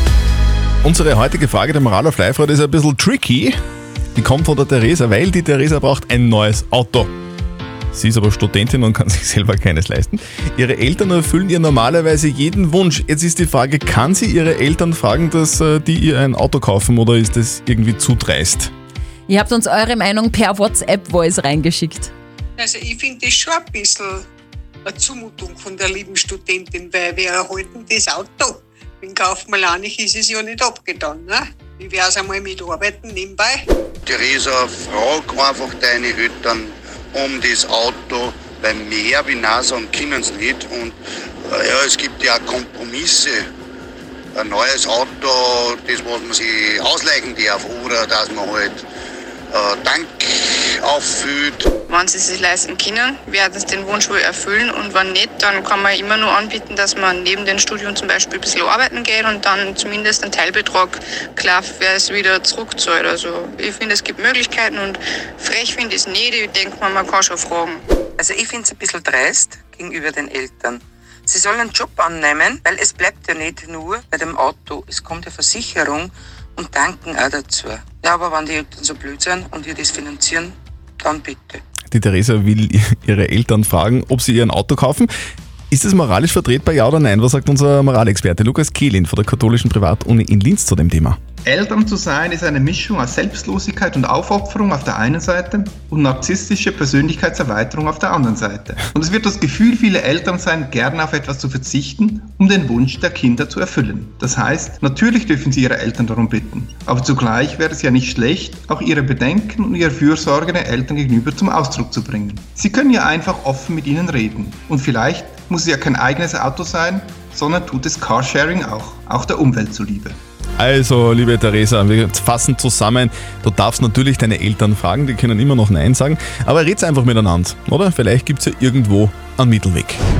Unsere heutige Frage der Moral auf Live-Radio ist ein bisschen tricky. Die kommt von der Theresa, weil die Theresa braucht ein neues Auto. Sie ist aber Studentin und kann sich selber keines leisten. Ihre Eltern erfüllen ihr normalerweise jeden Wunsch. Jetzt ist die Frage, kann sie ihre Eltern fragen, dass äh, die ihr ein Auto kaufen oder ist das irgendwie zu dreist? Ihr habt uns eure Meinung per WhatsApp-Voice reingeschickt. Also ich finde das schon ein bisschen eine Zumutung von der lieben Studentin, weil wir erhalten das Auto. Wenn kauft auch nicht, ist es ja nicht abgetan. Ne? Wie wäre es einmal mit Arbeiten nebenbei? Theresa, frag einfach deine Eltern um das Auto, weil mehr wie sagen können sie nicht. Und äh, ja, es gibt ja Kompromisse. Ein neues Auto, das was man sich ausleihen darf, oder dass man halt äh, Dank auffüllt. Wenn sie sich leisten können, werden sie den Wunsch wohl erfüllen und wenn nicht, dann kann man immer nur anbieten, dass man neben dem Studium zum Beispiel ein bisschen arbeiten geht und dann zumindest einen Teilbetrag klar wer es wieder zurückzahlt. Also ich finde, es gibt Möglichkeiten und frech finde ich es nicht. Ich denke mal, man kann schon fragen. Also ich finde es ein bisschen dreist gegenüber den Eltern. Sie sollen einen Job annehmen, weil es bleibt ja nicht nur bei dem Auto. Es kommt ja Versicherung und Danken auch dazu. Ja, aber wenn die Eltern so blöd sind und wir das finanzieren, dann bitte. Die Theresa will ihre Eltern fragen, ob sie ihr ein Auto kaufen. Ist das moralisch vertretbar, ja oder nein? Was sagt unser Moralexperte Lukas Kehlin von der katholischen Privatuni in Linz zu dem Thema? Eltern zu sein ist eine Mischung aus Selbstlosigkeit und Aufopferung auf der einen Seite und narzisstische Persönlichkeitserweiterung auf der anderen Seite. Und es wird das Gefühl vieler Eltern sein, gerne auf etwas zu verzichten, um den Wunsch der Kinder zu erfüllen. Das heißt, natürlich dürfen sie ihre Eltern darum bitten, aber zugleich wäre es ja nicht schlecht, auch ihre Bedenken und ihre Fürsorge den Eltern gegenüber zum Ausdruck zu bringen. Sie können ja einfach offen mit ihnen reden und vielleicht muss es ja kein eigenes Auto sein, sondern tut es Carsharing auch, auch der Umwelt zuliebe. Also, liebe Theresa, wir fassen zusammen. Du darfst natürlich deine Eltern fragen, die können immer noch Nein sagen, aber red's einfach miteinander, oder? Vielleicht gibt's ja irgendwo einen Mittelweg.